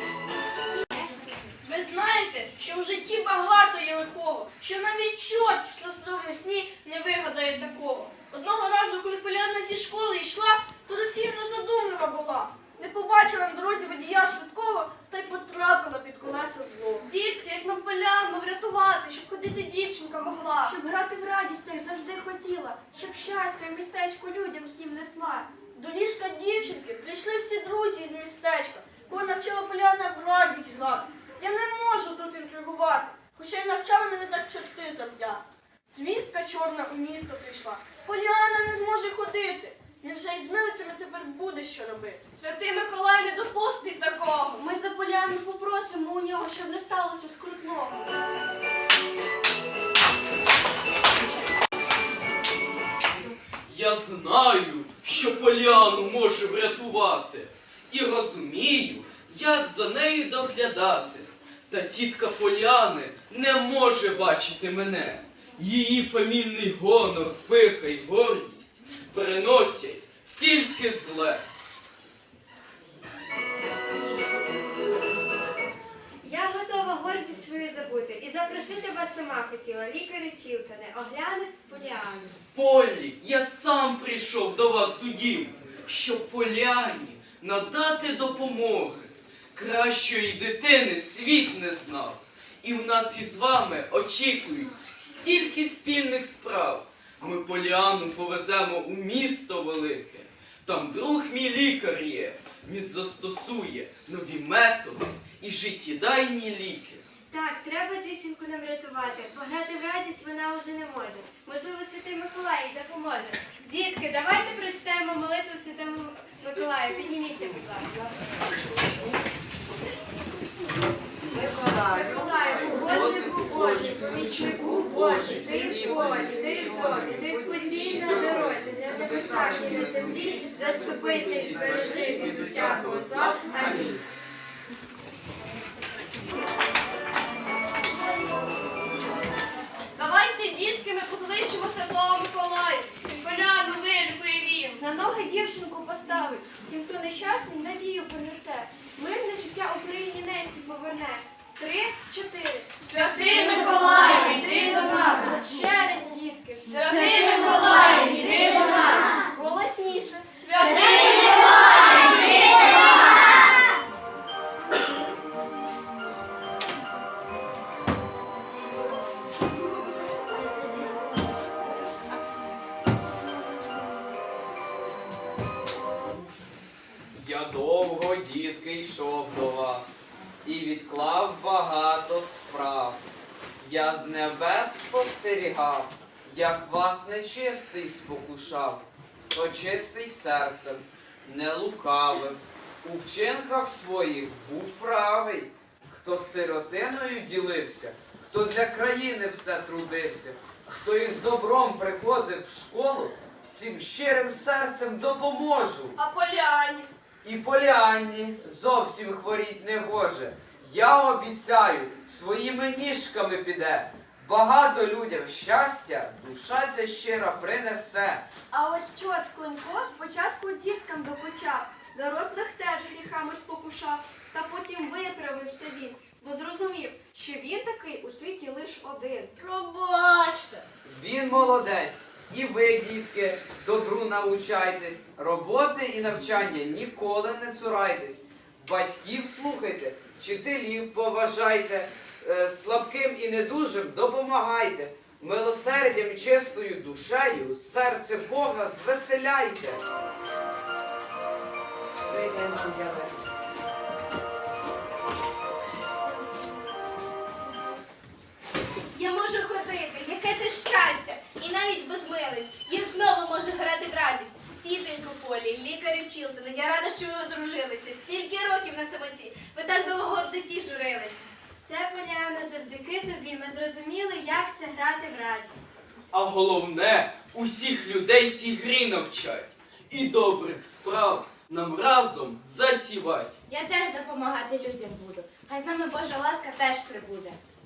Що в житті багато є лихого, що навіть чорт в сосновому сні не вигадає такого. Одного разу, коли Поляна зі школи йшла, то розсіяно задумлива була. Не побачила на дорозі водія швидкого та й потрапила під колеса зло. Дітки, як нам поляну врятувати, щоб ходити дівчинка могла. Щоб грати в радість, як завжди хотіла. Щоб щастя в містечку людям всім несла. До ліжка дівчинки прийшли всі друзі із містечка, кого навчила Поляна в радість грати. Я не можу тут інтригувати, хоча й навчали мене так чорти завзяти. Звістка чорна у місто прийшла. Поляна не зможе ходити. Невже із милицями тепер буде що робити? Святий Миколай не допустить такого. Ми за поляну попросимо у нього, щоб не сталося скрутного. Я знаю, що поляну може врятувати, і розумію, як за нею доглядати. Та тітка Поляни не може бачити мене. Її фамільний гонор, пиха й гордість приносять тільки зле. Я готова гордість свою забути і запросити вас сама хотіла, лікарі Чілтоне, оглянуть Поліану. Полі, я сам прийшов до вас у дім, щоб поляні надати допомоги. Кращої дитини світ не знав. І в нас із вами очікують стільки спільних справ. Ми Поліану повеземо у місто велике. Там друг мій лікар є. Він застосує нові методи і життєдайні ліки. Так, треба дівчинку нам рятувати. Пограти в радість вона вже не може. Можливо, святий Миколай їй допоможе. Дітки, давайте прочитаємо молитву святому Миколаю. Підніміться, будь ласка. Миколаю, угоднику Божий, помічнику Божий, ти в полі, ти в домі, ти в путі на дорозі, на небесах і на землі, заступися і збережи від усякого зла. Амінь. Давайте, дітки, ми покличемо Святого Миколая. І поляну вилікує він. На ноги дівчинку поставить. Тим, хто нещасний, надію принесе. Мирне життя Україні несі поверне. Три, чотири. Святий Миколай, йди до нас. Ще раз, дітки. Святий Миколай, Я з небес спостерігав, як вас нечистий спокушав, то чистий серцем, не лукавим, у вчинках своїх був правий, хто сиротиною ділився, хто для країни все трудився, хто із добром приходив в школу, всім щирим серцем допоможу. А поляні? І полянні зовсім хворіть не гоже. Я обіцяю, своїми ніжками піде. Багато людям щастя, душа ця щира принесе. А ось чорт Климко спочатку діткам допочав, дорослих теж гріхами спокушав, та потім виправився він, бо зрозумів, що він такий у світі лиш один. Пробачте. Він молодець. І ви, дітки, добру научайтесь. Роботи і навчання ніколи не цурайтесь. Батьків слухайте, вчителів поважайте, е, слабким і недужим допомагайте. Милосердям і чистою душею серце Бога звеселяйте. Я можу ходити, яке це щастя, і навіть без милиць. Я знову можу грати в радість. Тітонько Полі, лікарю Чілтона, я рада, що ви одружилися. Стільки років на самоті. Ви так довго в гордоті журились. Це, Поляна, завдяки тобі ми зрозуміли, як це грати в радість. А головне, усіх людей цій грі навчать. І добрих справ нам разом засівать. Я теж допомагати людям буду. Хай з нами Божа ласка теж прибуде.